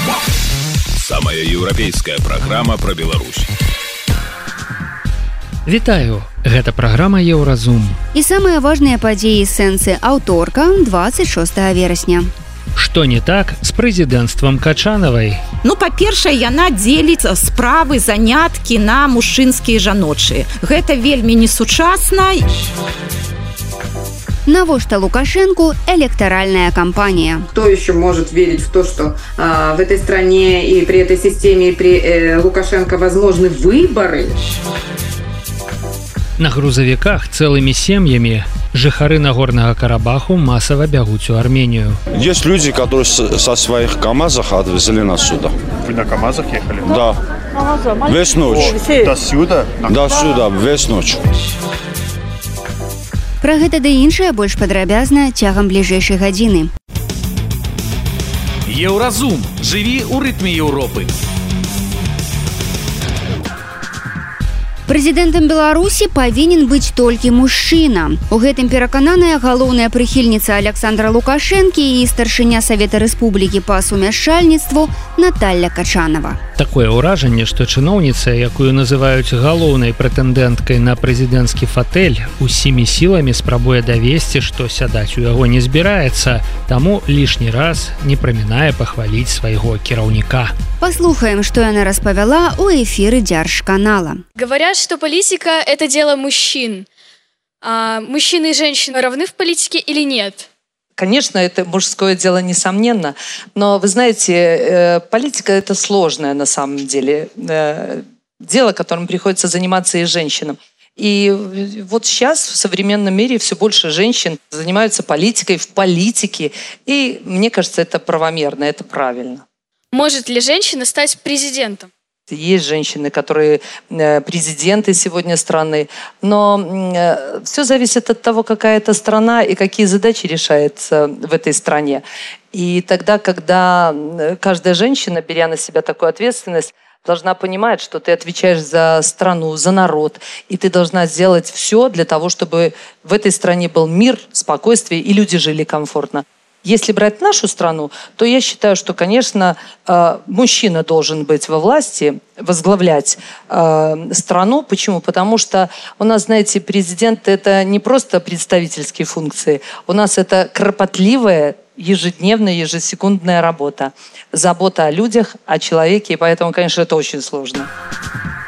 Самая еўрапейская праграма пра Беларусь. Вітаю, гэта праграма Еўразум. І самыя важныя падзеі сэнсы аўторка 26 верасня. Што не так з прэзідэнцтвам качанавай. Ну па-першае, яна дзеліць справы заняткі на мужчынскія жаночыя. Гэта вельмі несучасна. На Навошта Лукашенку электоральная кампания. Кто еще может верить в то, что э, в этой стране и при этой системе и при э, Лукашенко возможны выборы? На грузовиках целыми семьями жихары Нагорного Карабаху массово бегут в Армению. Есть люди, которые со своих КАМАЗах отвезли нас сюда. Вы на КАМАЗах ехали? Да. Весь ночь. О, до сюда? До сюда, весь ночь. Пра гэта ды іншае больш падрабязна цягам бліжэйшай гадзіны. Еўразум жыві ў рытме Еўропы. Прэзідэнтам Беларусі павінен быць толькі мужчына. У гэтым перакананая галоўная прыхільніца Александра Лукашэнкі і старшыня Савета Рэспублікі па сумяшчальніцтву Наталля Качанова. такое ўражанне што чыноўніца якую называюць галоўнай прэтэндэнткай на прэзідэнцкі фатэль усімі сіламі спрабуе давесці што сядаць у яго не збіраецца таму лішні раз не прамінае пахваліць свайго кіраўніка. Паслухаем что она распавяла у эфіры дзярж канала говорят что политика это дело мужчин. А мужчины и женщины равны в политике или нет? Конечно, это мужское дело, несомненно. Но, вы знаете, э, политика – это сложное на самом деле э, дело, которым приходится заниматься и женщинам. И вот сейчас в современном мире все больше женщин занимаются политикой, в политике. И мне кажется, это правомерно, это правильно. Может ли женщина стать президентом? Есть женщины, которые э, президенты сегодня страны, но все зависит от того, какая это страна и какие задачи решаются в этой стране. И тогда, когда э, каждая женщина, беря на себя такую ответственность, должна понимать, что ты отвечаешь за страну, за народ, и ты должна сделать все для того, чтобы в этой стране был мир, спокойствие, и люди жили комфортно. Если брать нашу страну, то я считаю, что, конечно, э, мужчина должен быть во власти, возглавлять э, страну. Почему? Потому что у нас, знаете, президент это не просто представительские функции, у нас это кропотливая ежедневная, ежесекундная работа, забота о людях, о человеке, и поэтому, конечно, это очень сложно.